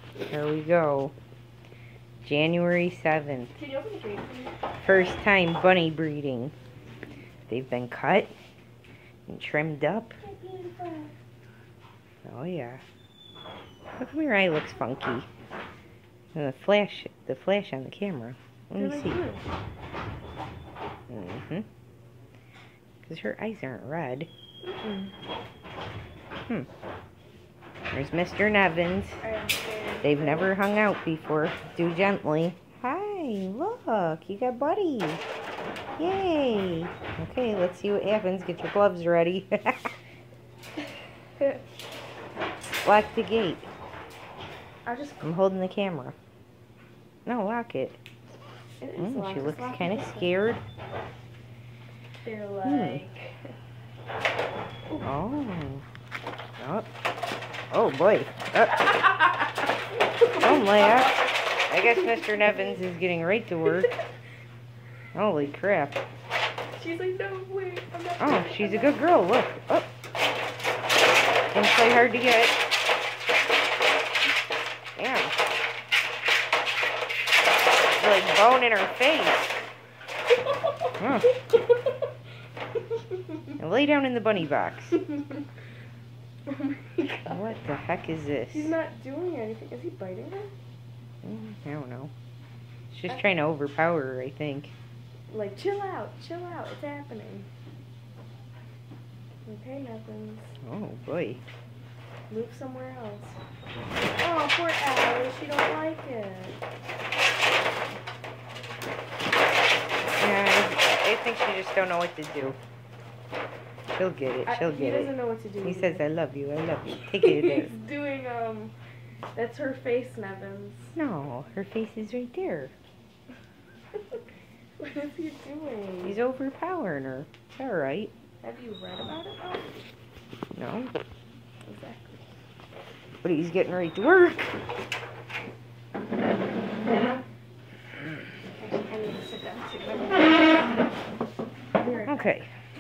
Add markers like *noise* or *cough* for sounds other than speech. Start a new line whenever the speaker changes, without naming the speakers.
here we go. January 7th.
Can you open the gate, please?
First time bunny breeding. They've been cut and trimmed up. Oh yeah. How come your eye looks funky? And the flash, the flash on the camera. Let me see. Mm-hmm. Because her eyes aren't red. Hmm. There's Mr. Nevins.
I am scared.
They've never hung out before. Do gently. Hi, look, you got buddies. Yay. Okay, let's see what happens. Get your gloves ready. *laughs* Lock the gate.
I just.
I'm holding the camera. No, lock it.
It
Mm,
locked.
she looks kind of scared.
They're
Hmm.
like.
Oh. Oh. Oh boy. Uh, *laughs* oh, don't laugh. I guess Mr. Nevins is getting right to work. Holy crap.
She's like, no, wait, I'm not.
Oh, she's a good girl. Look. Oh. Didn't play hard to get. Yeah. Like bone in her face. *laughs* Huh. And lay down in the bunny box. *laughs*
oh my god.
What the heck is this?
He's not doing anything. Is he biting her?
Mm, I don't know. She's just trying to overpower her, I think.
Like, chill out, chill out. It's happening. Okay, nothing.
Oh boy.
Move somewhere else. Oh, poor Alice. She don't like it.
Yeah, I, I think she just don't know what to do. She'll get it. She'll
he
get it.
He doesn't know what to do.
He says, "I love you. I love you." Take it
He's doing um. That's her face, Nevins.
No, her face is right there. *laughs*
what is he doing?
He's overpowering her. It's all right.
Have you read about it? though?
No,
Exactly.
but he's getting ready to work.
Actually, I need to sit down too. Be right back.
Okay.